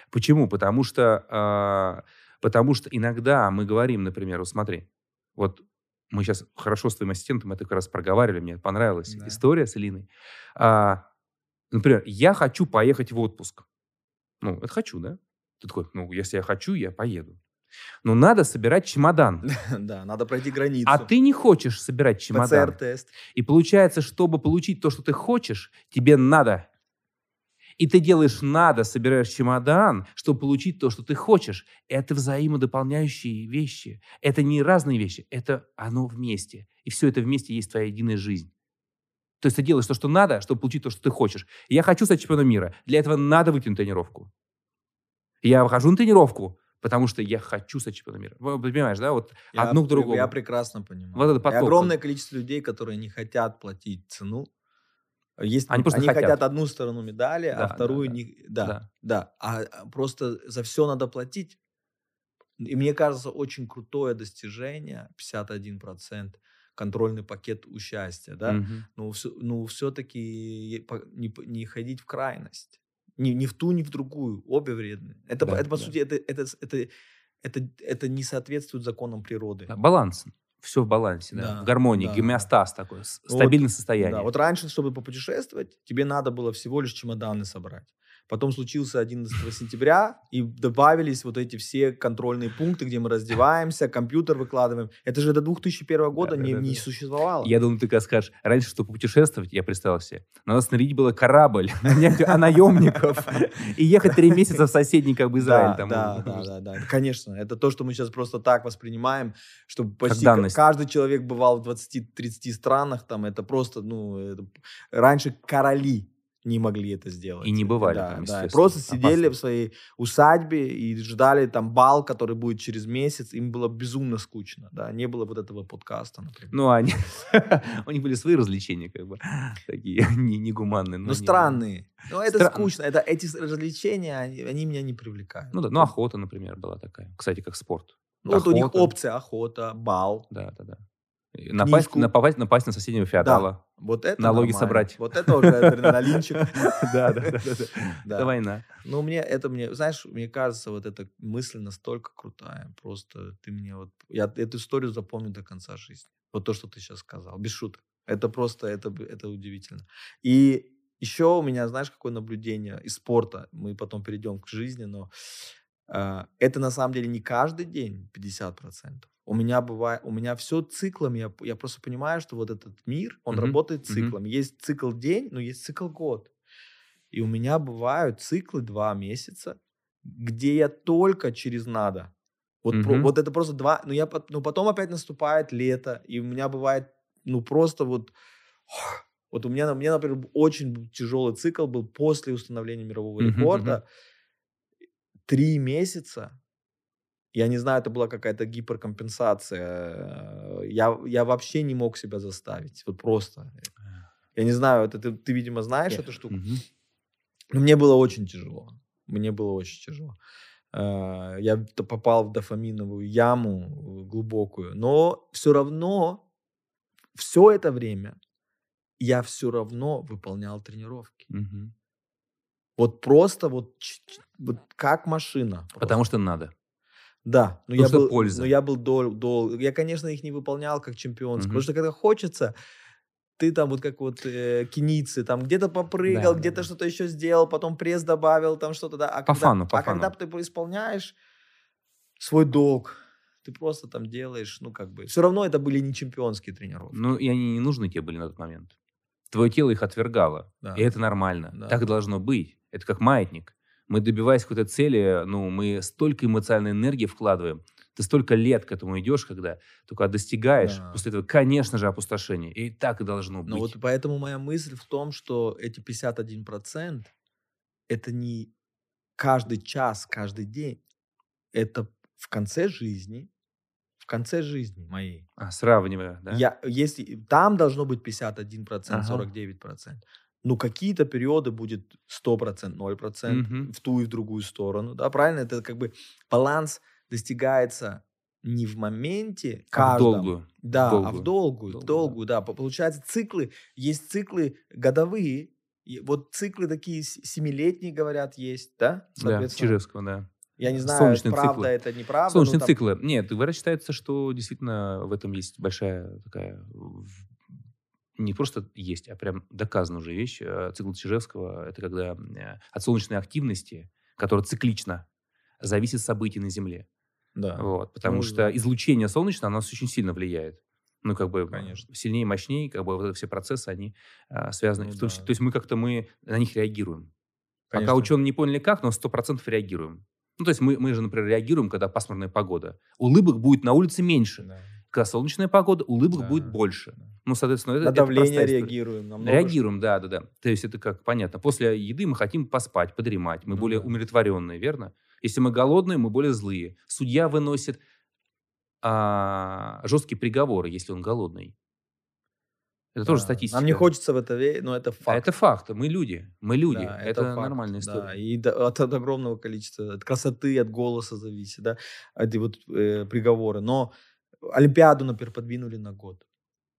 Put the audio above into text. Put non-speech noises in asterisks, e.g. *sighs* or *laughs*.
Почему? Потому что, э, потому что иногда мы говорим, например, вот смотри, вот мы сейчас хорошо с твоим ассистентом это как раз проговаривали, мне понравилась да. история с Элиной. А, например, я хочу поехать в отпуск. Ну, это хочу, да? Ты такой, ну, если я хочу, я поеду. Но надо собирать чемодан. *laughs* Да, надо пройти границу. А ты не хочешь собирать чемодан. ПЦР-тест. И получается, чтобы получить то, что ты хочешь, тебе надо. И ты делаешь надо, собираешь чемодан, чтобы получить то, что ты хочешь. Это взаимодополняющие вещи. Это не разные вещи, это оно вместе. И все это вместе есть твоя единая жизнь. То есть ты делаешь то, что надо, чтобы получить то, что ты хочешь. Я хочу стать чемпионом мира. Для этого надо выйти на тренировку. Я выхожу на тренировку, потому что я хочу стать чемпионом мира. Вы понимаешь, да? Вот я, одно к другому. Я прекрасно понимаю. Вот это поток. И огромное количество людей, которые не хотят платить цену. Есть, они просто они хотят. хотят одну сторону медали, Да, а вторую да, не... Да, да. да. А а просто за все надо платить. И мне кажется, очень крутое достижение, 51%, контрольный пакет у счастья, да? Мгм. Ну, все, ну, все-таки не, не ходить в крайность. Ни, ни в ту, ни в другую. Обе вредны. Это, Да, это по да. сути, это, это, это, это, это не соответствует законам природы. Да, баланс. Все в балансе, да, Да, в гармонии, да. гомеостаз такой, с- Вот, стабильное состояние. Да, вот раньше, чтобы попутешествовать, тебе надо было всего лишь чемоданы собрать. Потом случился 11 сентября, и добавились вот эти все контрольные пункты, где мы раздеваемся, компьютер выкладываем. Это же до 2001 года Да, не, да, не да. существовало. Я думаю, ты как скажешь, раньше, чтобы путешествовать, я представил себе, надо снарядить было корабль, *laughs* нанять а наемников и ехать три месяца в соседний как бы Израиль. Да, да, да, да. Конечно, это то, что мы сейчас просто так воспринимаем, чтобы почти каждый человек бывал в 20-30 странах, там это просто, ну, раньше короли не могли это сделать. И не бывали да, там, да. естественно. Просто сидели Опасно. в своей усадьбе и ждали там бал, который будет через месяц. Им было безумно скучно, да, не было вот этого подкаста, например. Ну, они, *laughs* у них были свои развлечения, как бы, *laughs* такие *laughs* не, негуманные. Но не- странные. Ну, это Стра- скучно. Это, эти развлечения, они, они меня не привлекают. Ну да, ну охота, например, была такая. Кстати, как спорт. Ну, вот у них опция охота, бал. Да, да, да. Напасть, Книжку. напасть, напасть на соседнего феодала. Вот это Налоги нормально. собрать. Вот это уже адреналинчик. *laughs* Да, да, да, да. *laughs* Да. Это война. Ну, мне это, мне, знаешь, мне кажется, вот эта мысль настолько крутая. Просто ты мне вот... Я эту историю запомню до конца жизни. Вот то, что ты сейчас сказал. Без шуток. Это просто, это, это удивительно. И еще у меня, знаешь, какое наблюдение из спорта. Мы потом перейдем к жизни, но э, это на самом деле не каждый день 50%. У меня бывает, у меня все циклами. Я, я просто понимаю, что вот этот мир, он Мгм, работает мгм. циклами. Есть цикл день, но есть цикл год. И у меня бывают циклы два месяца, где я только через надо. Вот, про- Мгм. вот это просто два... Ну, я, ну, потом опять наступает лето, и у меня бывает, ну, просто вот... *sighs* Вот у меня, у меня, например, очень тяжелый цикл был после установления мирового Мгм, рекорда. Три месяца. Я не знаю, это была какая-то гиперкомпенсация. э, Я, я вообще не мог себя заставить. Вот просто. Я не знаю, это ты, ты видимо, знаешь эту штуку. Мгм. Но мне было очень тяжело. Мне было очень тяжело. Э, Я попал в дофаминовую яму э, глубокую. Но все равно, все это время я все равно выполнял тренировки. Мгм. Вот просто вот, вот как машина. просто. Потому что надо. Да, но Потому я был, польза. но я был дол, дол- Я, конечно, их не выполнял как чемпионский, Мгм. потому что когда хочется, ты там вот как вот э, кеницы, там где-то попрыгал, Да, да, где-то да. что-то еще сделал, потом пресс добавил, там что-то, да. А По когда, фану, по а когда фану. ты исполняешь свой долг, ты просто там делаешь, ну как бы, все равно это были не чемпионские тренировки. Ну, и они не нужны тебе были на тот момент. Твое тело их отвергало. Да. И это нормально. Да. Так должно быть. Это как маятник. Мы, добиваясь какой-то цели, ну, мы столько эмоциональной энергии вкладываем. Ты столько лет к этому идешь, когда только достигаешь. Да. После этого, конечно же, опустошение. И так и должно быть. Ну вот поэтому моя мысль в том, что эти 51% это не каждый час, каждый день. Это в конце жизни, в конце жизни моей. А, сравнивая, да? Я, если, там должно быть 51%, Ага. 49%. Ну, какие-то периоды будет 100%, 0% Мгм. в ту и в другую сторону. Да, правильно? Это как бы баланс достигается не в моменте А в каждом, долгую. да, а долгую. в долгую, в Долгую, да. долгую, да. По- Получается, циклы, есть циклы годовые, и вот циклы такие семилетние, говорят, есть, да? Да, Чижевского, да. Я не знаю, Солнечные правда циклы. это, неправда. Солнечные но там- циклы. Нет, говорят, считается, что действительно в этом есть большая такая... Не просто есть, а прям доказана уже вещь. Э, Цикл Чижевского – это когда э, от солнечной активности которая циклична, зависит от событий на Земле. Да. Вот, потому Ну, что да. излучение солнечное, оно очень сильно влияет. Ну, как бы Конечно. сильнее, мощнее, как бы вот все процессы, они а, связаны. Ну в том да. То есть мы как-то мы на них реагируем. Пока Конечно. ученые не поняли как, но 100% реагируем. Ну, то есть мы, мы же, например, реагируем, когда пасмурная погода. Улыбок будет на улице меньше. Да. Когда солнечная погода, улыбок Да. будет больше. Да. Ну, соответственно, это, На это давление история. реагируем. на много Реагируем, да, да, да. То есть это как понятно. После еды мы хотим поспать, подремать. Мы Ну более да. умиротворенные, верно? Если мы голодные, мы более злые. Судья выносит а, жесткие приговоры, если он голодный. Это тоже Да. статистика. Нам не хочется в это верить, но это А факт. это факт. Мы люди. Мы люди. Да, это факт, нормальная да. история. И до- от, от огромного количества, от красоты, от голоса зависит, да, эти вот э, приговоры. Но Олимпиаду, например, подвинули на год.